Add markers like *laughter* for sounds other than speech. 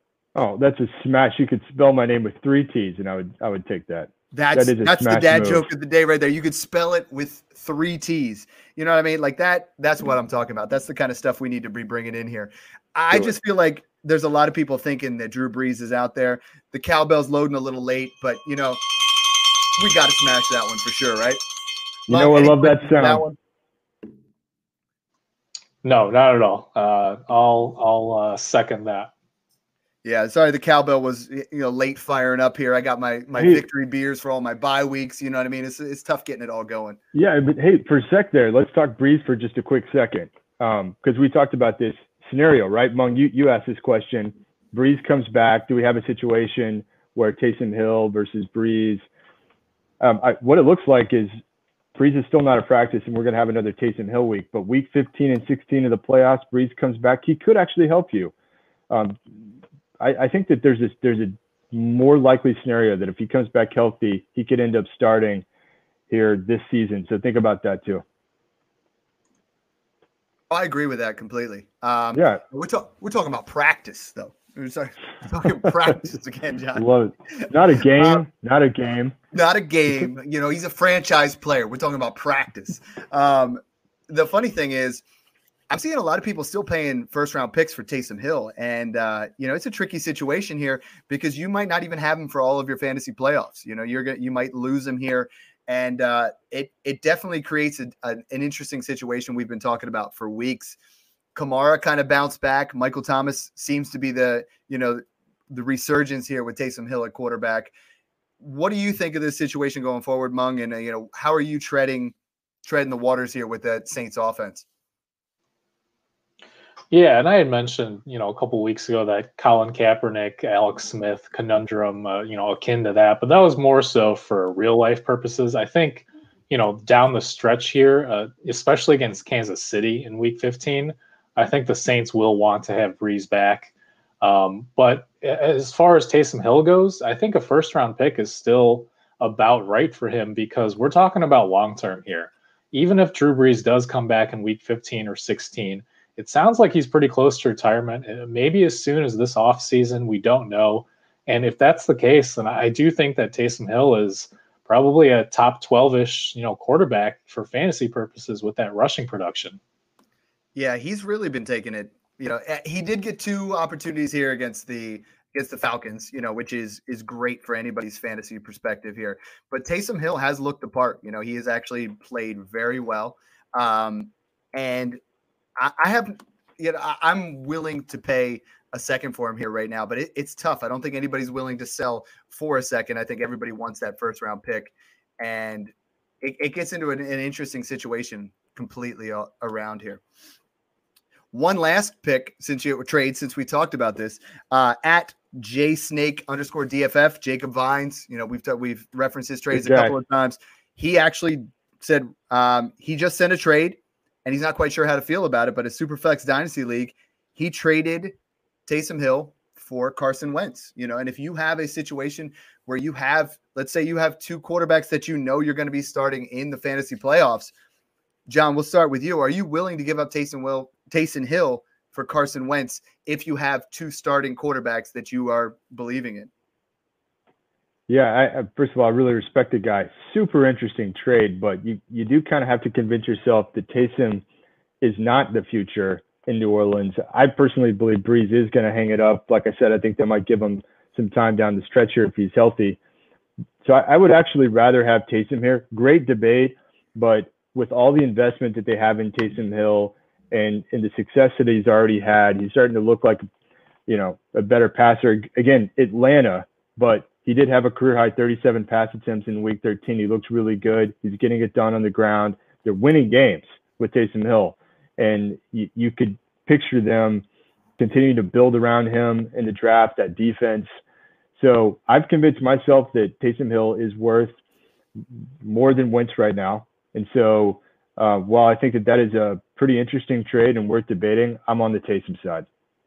Oh, that's a smash. You could spell my name with three T's, and I would I would take that. That's that that's the dad move. joke of the day right there. You could spell it with three T's. You know what I mean? Like that. That's what I'm talking about. That's the kind of stuff we need to be bringing in here. I just feel like there's a lot of people thinking that Drew Brees is out there. The cowbell's loading a little late, but you know, we got to smash that one for sure, right? You know, I love that sound. That one? No, not at all. Uh, I'll I'll uh, second that. Yeah, sorry, the cowbell was you know late firing up here. I got my my hey. victory beers for all my bye weeks. You know what I mean? It's it's tough getting it all going. Yeah, but hey, for a sec there, let's talk Brees for just a quick second, because um, we talked about this scenario, right? Meng, you you asked this question. Brees comes back. Do we have a situation where Taysom Hill versus Brees? Um, I, what it looks like is Brees is still not a practice, and we're going to have another Taysom Hill week. But week 15 and 16 of the playoffs, Brees comes back. He could actually help you. Um, I, I think that there's this there's a more likely scenario that if he comes back healthy, he could end up starting here this season. So think about that too. I agree with that completely. Um, Yeah, we're talking we're talking about practice though. We're talking, talking *laughs* practice again, John. love it. Not a game, Um, not a game. not a game. You know, he's a franchise player. We're talking about practice. Um, the funny thing is, I'm seeing a lot of people still paying first round picks for Taysom Hill, and uh, you know it's a tricky situation here because you might not even have him for all of your fantasy playoffs. You know, you're gonna you might lose him here, and uh, it it definitely creates a, a, an interesting situation we've been talking about for weeks. Kamara kind of bounced back. Michael Thomas seems to be the you know the resurgence here with Taysom Hill at quarterback what do you think of this situation going forward, Meng? And uh, you know, how are you treading treading the waters here with that Saints offense? Yeah, and I had mentioned, you know, a couple weeks ago that Colin Kaepernick, Alex Smith conundrum, uh, you know, akin to that, but that was more so for real life purposes. I think, you know, down the stretch here, uh, especially against Kansas City in Week 15, I think the Saints will want to have Brees back. Um, but as far as Taysom Hill goes, I think a first round pick is still about right for him because we're talking about long term here. Even if Drew Brees does come back in Week 15 or 16 it sounds like he's pretty close to retirement. Maybe as soon as this offseason, we don't know. And if that's the case, then I do think that Taysom Hill is probably a top 12-ish, you know, quarterback for fantasy purposes with that rushing production. Yeah, he's really been taking it. You know, he did get two opportunities here against the against the Falcons, you know, which is is great for anybody's fantasy perspective here. But Taysom Hill has looked the part. You know, he has actually played very well. Um, and I, I have, you know, I, I'm willing to pay a second for him here right now, but it, it's tough. I don't think anybody's willing to sell for a second. I think everybody wants that first round pick, and it, it gets into an, an interesting situation completely around here. One last pick since you trade since we talked about this uh, at J Snake underscore DFF Jacob Vines. You know we've t- we've referenced his trades a couple of times. He actually said um, he just sent a trade and he's not quite sure how to feel about it. But a Superflex Dynasty League, he traded Taysom Hill for Carson Wentz. You know, and if you have a situation where you have, let's say, you have two quarterbacks that you know you're going to be starting in the fantasy playoffs. John, we'll start with you. Are you willing to give up Taysom Will Taysom Hill for Carson Wentz if you have two starting quarterbacks that you are believing in? Yeah, I, first of all, I really respect the guy. Super interesting trade, but you, you do kind of have to convince yourself that Taysom is not the future in New Orleans. I personally believe Brees is going to hang it up. Like I said, I think they might give him some time down the stretch here if he's healthy. So I, I would actually rather have Taysom here. Great debate, but with all the investment that they have in Taysom Hill and, and the success that he's already had, he's starting to look like, you know, a better passer. Again, Atlanta, but he did have a career high 37 pass attempts in week 13. He looks really good. He's getting it done on the ground. They're winning games with Taysom Hill. And you, you could picture them continuing to build around him in the draft, that defense. So I've convinced myself that Taysom Hill is worth more than Wentz right now. And so uh, while I think that that is a pretty interesting trade and worth debating, I'm on the Taysom side.